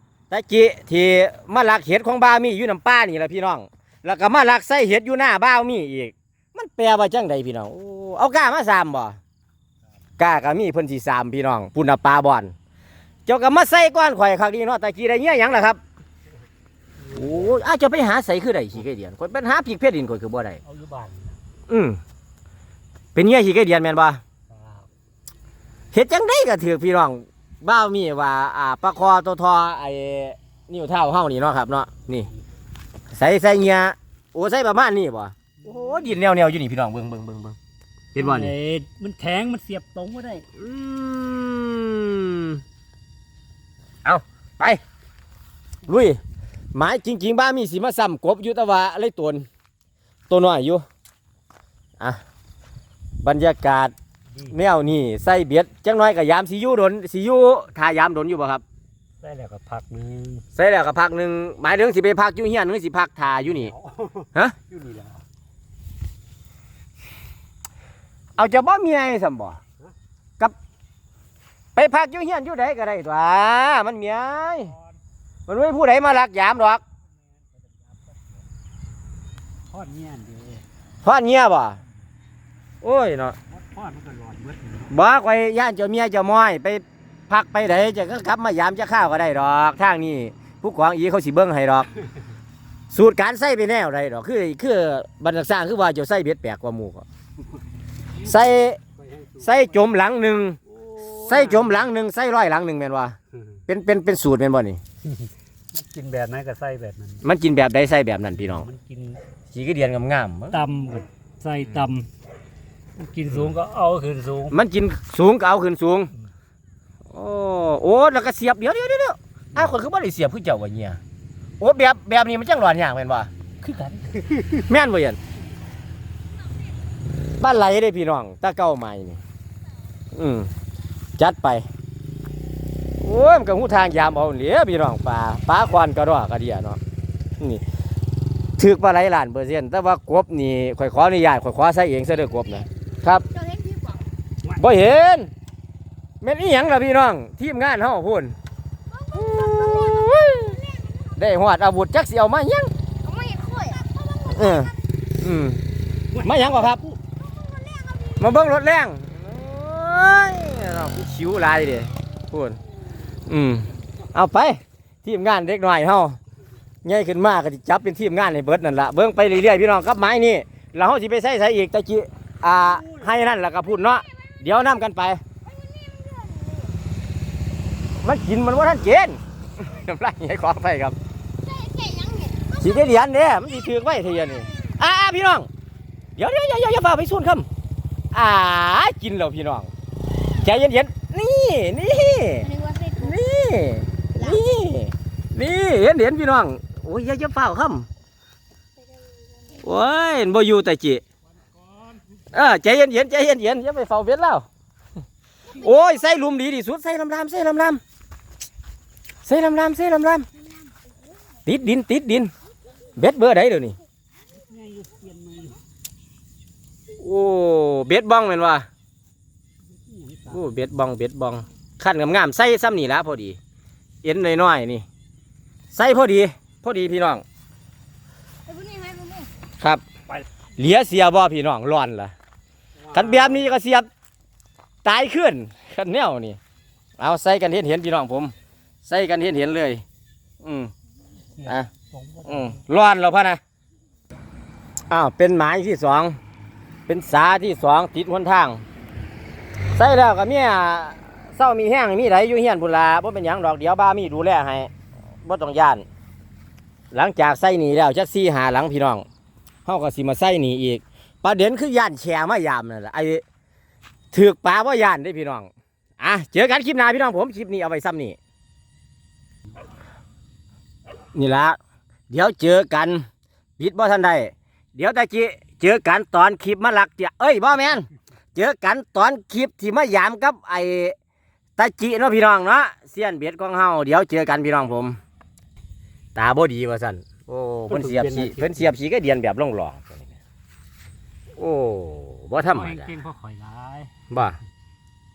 ตะกี้ที่มาลักเห็ดของบ้าวมีอยู่น้ำป้านี่แหละพี่น้อง แล้วก็มาลักไส้เห็ดอยู่หน้าบ้าวมีอีก มันแปลว่าจังใดพี่น้องโอ้เอากล้ามาสามบ่กล้าก็มีเพิ่นสิสามพี่น้องปุ่นน่ะปลาบอน เจ้าก็มาใส่ก้อนข่อยคักนี้เนาะตะกี้ได้เงี้ยหยังล่ะครับโอ้ยอาจจะไปหาใส่คือได้ขี้ไก่เดียนข่อยเป็นหาพริกเพชรดินข่อยคือบ่ได้เอาอยู่บ้านอืมเป็นเงี้ยขี้ไก่เดียนแม่นบ่ครับ เฮ็ดจังไดก็ถือพี่น้องบ้าวมีว่า อ่าปลาคอตัวทอไอ้นิ้วเท้าเฮานี่เนาะครับเนาะนี่ ใส่ใส่เงี้ยโอ้ใส่ประมาณนี้บ่โอ้ดินแนวๆอยู่นี่พี่น้องเบิ่งเบิ่งเบิ่งเบิ่งเห็นบ่นี่เอ้ยมันแทงมันเสียบตรงก็ได้อืมเอาไปลุยหมายจริง ๆ บ้ามีสีมาซ้ำกบอยู่แต่ว่าอะไรตัวน่ตัวน้อยอยู่อะบรรยากาศ แนวนี่ใส่เบียดจังน้อยกับยามสียูดนสียูทายามดนอยู่บ่ครับได้แล้วก็พักหนึงใส่แล้วก็พักหนึ่งหมายถึงสิไปพักอยู่เฮียนหรือสิพักทาอยู่นี่ฮะอยู่นี่แหละเอาจะบ่มีไอ้สัมบ่กับไปพักอยู่เฮียนอยู่ใดก็ได้ตัวมันเมียยมันไม่ผู้ใดมาลักยามดอกทอดเงี้ยนเดียวพอดเงียบ่โอ้ยเนาะท อดมันก็ร้อนเบิดนี่บ่ข่อยย่านเจ้าเมียเจ้าม้อยไปพักไปไหนจะก็กลับมายามจะข้าวก็ได้ดอกทางนี้ผู้กองอีเขาสิเบิ่งให้ดอก สูตรการใส่ไปแนวใดดอกคือ คือบรรทัดสร้างคือว่าเจ้าใส่เบ็ดแปลกกว่าหมู่ก็ใส่ใส่จมหลังหนึ่งใส่จมหลังหนึ่งใส่ร้อยหลังหนึ่งแม่นว่าเป็นเป็นเป็นสูตรแม่นบ่นี่ กินแบบไหนก็ใส่แบบนั้นมันกินแบบใดใส่แบบนั้นพี่น้องมันกินสีกระเดียนงามๆตำก็ใส่ตำมัน กินสูงก็เอาขึ้นสูง มันกินสูงก็เอาขึ้นสูง โอ้โอ้แล้วก็เสียบเดี๋ยวเดี๋ยวเดี๋ยวเดี๋ยวอ้าวคนคือบ่ได้เสียบคือเจ้าว่าเนี่ยโอ้แบบแบบนี้มันจังหลอนอย่างแม่นบ่คือกันแม่นบ่ยันบ้านไหลได้พี่น้องตาเก้าใหม่นี่อืมจัดไปโอ้ยมันก็หูทางยามเอาเหลียพี่น้องปลาปลาควันกระดอกกระเดียเนาะนี่ถือปลาไหลล้านเปอร์เซ็นต์แต่ว่ากบนี่ข่อยขออนุญาตข่อยขอใส่เองซะเด้อกบนะ ครับเจ้าเห็นพี่บอกบ่เห็นแม่นอีหยังล่ะพี่น้องทีมงานเฮาพุ่นได้ฮอดอาวุธจักสิเอามาหยังเขาไม่เห็นข่อยอะเอออืมมาหยังก่อครับ มาเบิ่งรถแรงโอ้ยเราผู้ชิวหลายเด้พุ่นอืมเอาไปทีมงานเด็กน้อยเฮาใหญ่ขึ้นมาก็สิจับเป็นทีมงานให้เบิดนั่นล่ะเบิ่งไปเรื่อยๆพี่น้องครับไม้นี่แล้วเฮาสิไปใส่ใส่อีกตะกี้ อ่าให้นั่นแล้วก็พูดเนาะเดี๋ยวนํกันไป มันกินมันว่าท่านเจนน้ำลายใหญ่ขอไปครับแค่ยังเห็นสีเดียนเนี่ยมันสีถือไว้เทียนี่อ่าพี่น้อง เดี๋ยวเดี๋ยวอย่าอย่าอย่าฝ่าไปส่วนคำอ่ากินแล้วพี่น้องใจเย็นๆนี่นี่นี่นี่นี่นี่เห็นเห็นพี่น้องโอ้ยอย่าอย่าฝ่าคำโอ้ยบ่อยู่แต่จิ เออใจเย็นเย็นๆใจเย็นเย็นๆอย่าไปเฝ้าเบ็ดแล้ว โอ้ยใส่ลุมดีที่สุดใส่ลำลำใส่ลำลำใส่ลำลำใส่ลำลำติดดินติดดิน เบ็ดเบอร์ใดเดี๋ยวนี้ง่ายอยู่เปลี่ยนมือโอ้เบ็ดบ้องแม่นว่าโอ้เบ็ดบ้องเบ็ดบ้องขั้นงามๆใส่ซ้ำนี่ละพอดี เอ็นน้อยๆนี่ใส่พอดี พอดีพี่น้องไอ้พวกนี้ไหมพวกนี้ครับเหลียเสียบ่พี่น้องร้อนล่ะ คันแบบนี้ก็เสียบตายขึ้นคันแนวนี่เอาใส่กันเห็นเห็นพี่น้องผม ใส่กันเห็นเห็นเลย อืมอะอืมร้อนแล้วพะนะอ้าวเป็นหมายที่สองเป็นสาที่สองติดหนทาง ใส่แล้วก็เมียเศร้ามีแห้งมีไหลอยู่เฮียนพุลาบ่เป็นหยังดอกเดียวบ้ามีดูแลให้บ่ต้องย่าน หลังจากใส่หนีแล้วจักซี่หาหลังพี่น้องเฮาก็สิมาใส่หนีอีก ประเด็นคือย่านแชร์มายามนั่นแหละไอ้ถือกปลาว่าย่านได้พี่น้องอะเจอกันคลิปหน้าพี่น้องผมคลิปนี้เอาไว้ซ้ำนี่นี่ละเดี๋ยวเจอกันปิดบ่ทันใดเดี๋ยวตะกี้เจอกันตอนคลิปมาลักเตียเอ้ยบ่แมนเจอกันตอนคลิปที่มายามกับไอ้ตาจิเนาะพี่น้องเนาะเสียนเบ็ดของเฮาเดี๋ยวเจอกันพี่น้องผม ตาบ่ดีว่าซั่นโอ้เพิ่นเสียบสีเพิ่นเสียบสีก็เดียนแบบล่องหลอง โอ้บ่ธรรมเอาดาเก่งๆเพราะข่อยหลายบ่